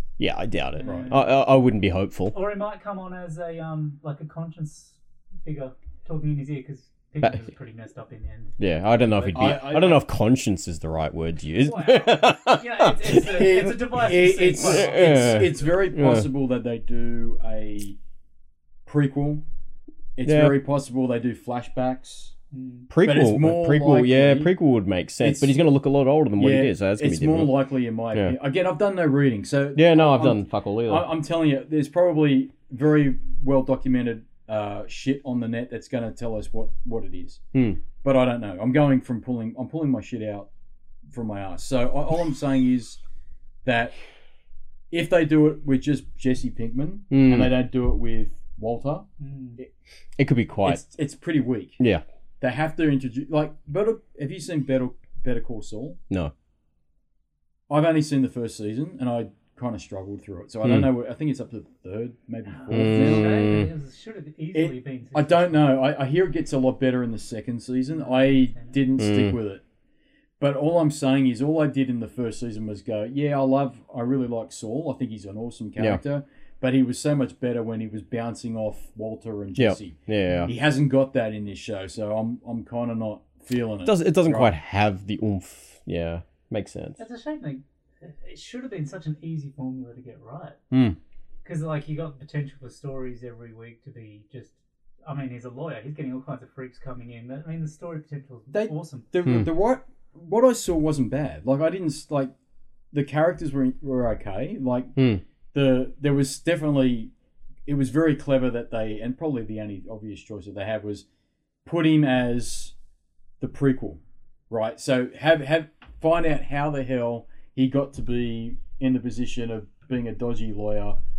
yeah. I doubt it. Right. I, I I wouldn't be hopeful. Or he might come on as a um like a conscience figure talking in his ear because But- Pinkman was pretty messed up in the end. Yeah, I don't know if he'd be. I, I- I- don't know if conscience is the right word to use. Wow. Yeah, it's, it's, a, it's a device. to It- see it's, quite a lot. Yeah. it's, it's very uh, Yeah. possible that they do a prequel. It's Yeah. very possible they do flashbacks. Mm. But it's prequel, more prequel. yeah, likely- prequel would make sense. It's- But he's going to look a lot older than what yeah, he is. So that's going to it's be more difficult. likely, in my Yeah. opinion. Again, I've done no reading, so yeah, no, I've I'm- done fuck all either. I, I'm telling you, there's probably very well documented uh, shit on the net that's going to tell us what what it is. Hmm. But I don't know. I'm going from pulling. I'm pulling my shit out from my ass. So I, all I'm saying is that if they do it with just Jesse Pinkman Mm. and they don't do it with Walter, Mm. It could be quite. it's it's pretty weak. Yeah. They have to introduce like better. Have you seen Better Better Call Saul? No. I've only seen the first season, and I kind of struggled through it. So I don't Hmm. know. where- I think it's up to the third, maybe fourth Hmm. now. Okay, but it should have easily been. I don't know. I, I hear it gets a lot better in the second season. I didn't Mm. stick with it. But all I'm saying is, all I did in the first season was go, yeah, I love, I really like Saul. I think he's an awesome Yeah. character. But he was so much better when he was bouncing off Walter and Yeah. Jesse. Yeah. He hasn't got that in this show, so I'm I'm kind of not feeling it. It doesn't. It doesn't Right. quite have the oomph. Yeah. Makes sense. That's a shame. Like, it- it should have been such an easy formula to get right. Hmm. Because like you got the potential for stories every week to be just. I mean, he's a lawyer. He's getting all kinds of freaks coming in. I mean, the story potential is They- awesome. the Hmm. the right what I saw wasn't bad. Like I didn't s- like the characters were were okay. Like Hmm. the there was definitely it was very clever that they and probably the only obvious choice that they had was put him as the prequel, right? So have have find out how the hell he got to be in the position of being a dodgy lawyer